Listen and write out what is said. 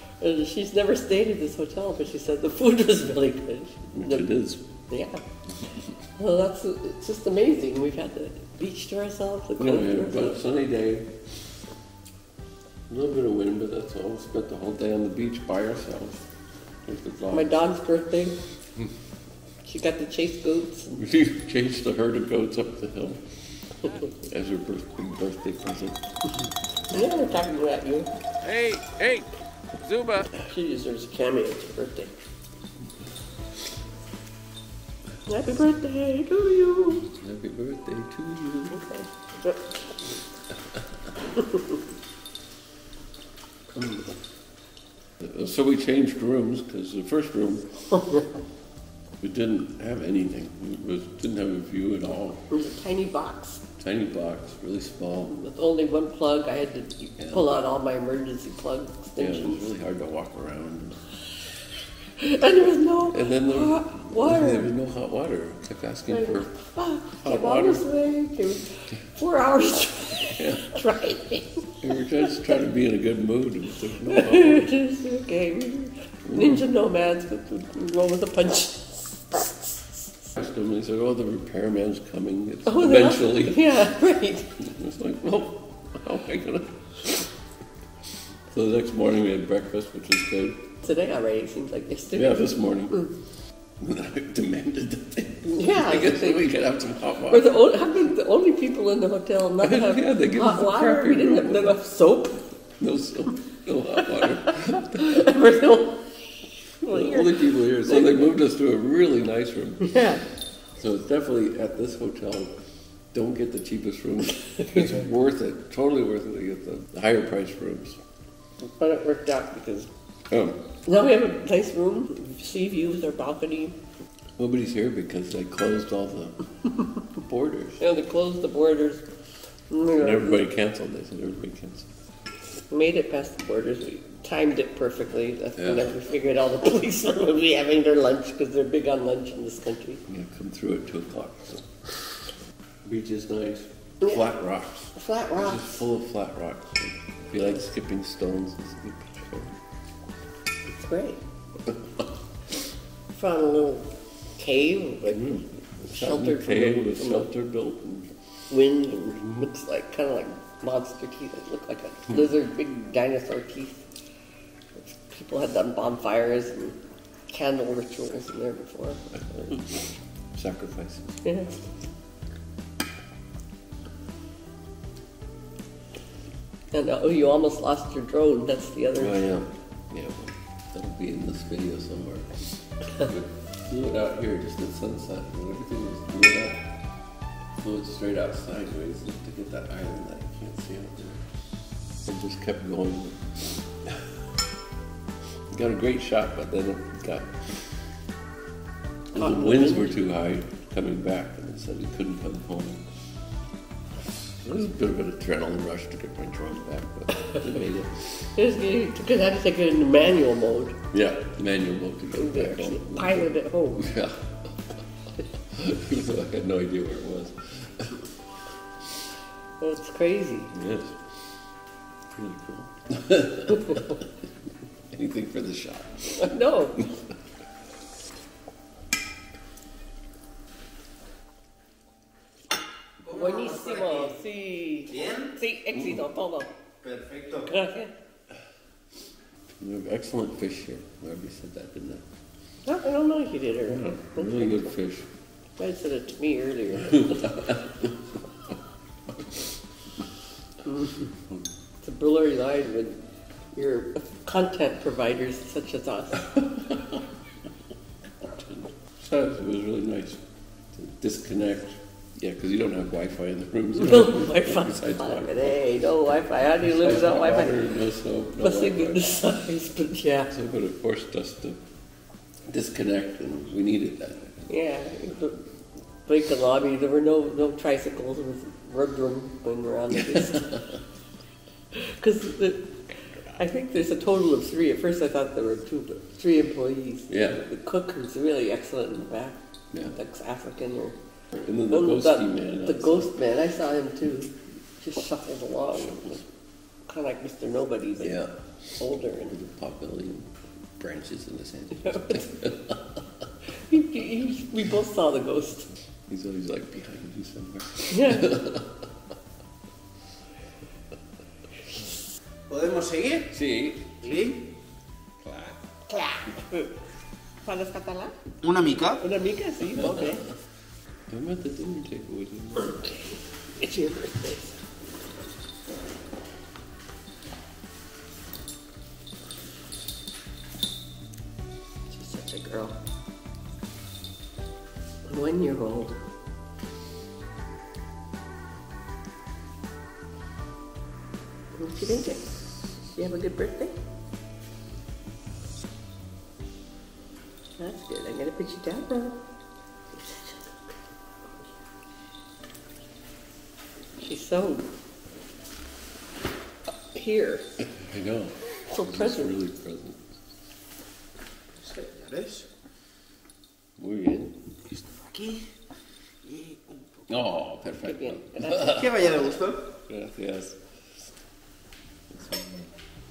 And she's never stayed at this hotel, but she said the food was really good. Which The- it is. Yeah. Well, that's it's just amazing. We've had the beach to ourselves. The coast we had a sunny day. A little bit of wind, but that's all. We spent the whole day on the beach by ourselves. With the dogs. My dog's birthday. She got to chase goats. She chased the herd of goats up the hill as her birth, big birthday present. Yeah, we're talking about you. Hey, hey, Zuba. She deserves a cameo. It's her birthday. Happy birthday to you. Happy birthday to you. Okay. Uh, so we changed rooms because the first room we didn't have anything. We was, didn't have a view at all. It was a tiny box Tiny box, really small. with only one plug. I had to Yeah. pull out all my emergency plug Yeah, it was really hard to walk around. And there was no And then there, there water. was no hot water. I kept asking for hot came water. this way. Came four hours driving. We were just trying to be in a good mood. and There's no hot water. Okay, ninja nomads, we roll with a punches. And he said, "Oh, the repairman's coming it's Oh, eventually." Yeah, right. It's like, well, how am I gonna? So the next morning we had breakfast, which was good. Today already it seems like yesterday. Yeah, this morning. Mm. I demanded that they, Yeah, I guess they- we could have some hot water. We're the only, how the only people in the hotel not have Yeah, they give hot water? We didn't have enough soap. No soap, no hot water. We're the only- The here- only people here. So they moved us to a really nice room. Yeah. So it's definitely at this hotel. Don't get the cheapest rooms. It's worth it, totally worth it to get the higher priced rooms. But it worked out because Um, now we have a nice room, sea views, our balcony. nobody's here because they closed all the borders. You know, they closed the borders. And everybody canceled. They said everybody canceled. Made it past the borders. We timed it perfectly. That's Yeah. whenever we figured all the policemen would be having their lunch because they're big on lunch in this country. Yeah, come through at two o'clock. So. Beach is nice. Yeah. Flat rocks. Flat It's just rocks. full of flat rocks. If you like skipping stones, it's a good beach. It's great. Found a little cave, like mm. sheltered from Cave the, with from the shelter built. and- wind, and looks like kind of like monster teeth. It looked like a lizard, big dinosaur teeth. People had done bonfires and candle rituals in there before. Sacrifices. Yeah. And uh, oh, you almost lost your drone. That's the other. Oh, yeah. Yeah, well, that'll be in this video somewhere. Flew it out here just at sunset, and everything was lit up. Flew it straight out sideways to get that island that you can't see there. And just kept going. got a great shot, but then it got. The in winds were too high coming back, and it said we couldn't come home. It was a bit of an adrenaline rush to get my drone back, but made it. Just, you took it, had to take it into manual mode. Yeah, manual mode to get it back pilot it home. Yeah. I had no idea where it was. That's crazy. It is. Really cool. Anything for the shot. No. Buenísimo. Sí. Bien. Sí, éxito, mm. todo. Perfecto. Gracias. We have excellent fish here. I already said that, didn't I? No, I don't know if you did or not. Really good fish. You might have said it to me earlier. it's a blurry line with your content providers such as us. So it was really nice to disconnect. Yeah, because you don't have Wi-Fi in the rooms. No Wi-Fi. Besides Wi-Fi. Hey, no Wi-Fi. How do you live without Wi-Fi? No soap, no Must have Wi-Fi. the size, but yeah. So, but it forced us to disconnect, and we needed that. Yeah, break the lobby, there were no, no tricycles with rug room going around it. Because I think there's a total of three. At first I thought there were two, but three employees. Yeah. The cook was really excellent in the back. Yeah. Like African or. And then the ghosty man. The outside. ghost man, I saw him too. Just shuffled along. Kind of like Mr. Nobody, but Yeah. older. With And a potbelly and branches in his hand. he, he, he- we both saw the ghost. He's always like behind you somewhere. Yeah. ¿Podemos seguir? Sí. Sí. Clar. Parles català? Una mica. Una mica, sí, molt bé. I'm at the dinner table with One year old. What you thinking? You have a good birthday? That's good. I'm gonna put you down now. She's so here. I know. So He's present. really present. Señores. Muy bien. Aquí. Y un poco. Oh, Qué perfecto. bien. Gracias. Que vaya de gusto. Gracias.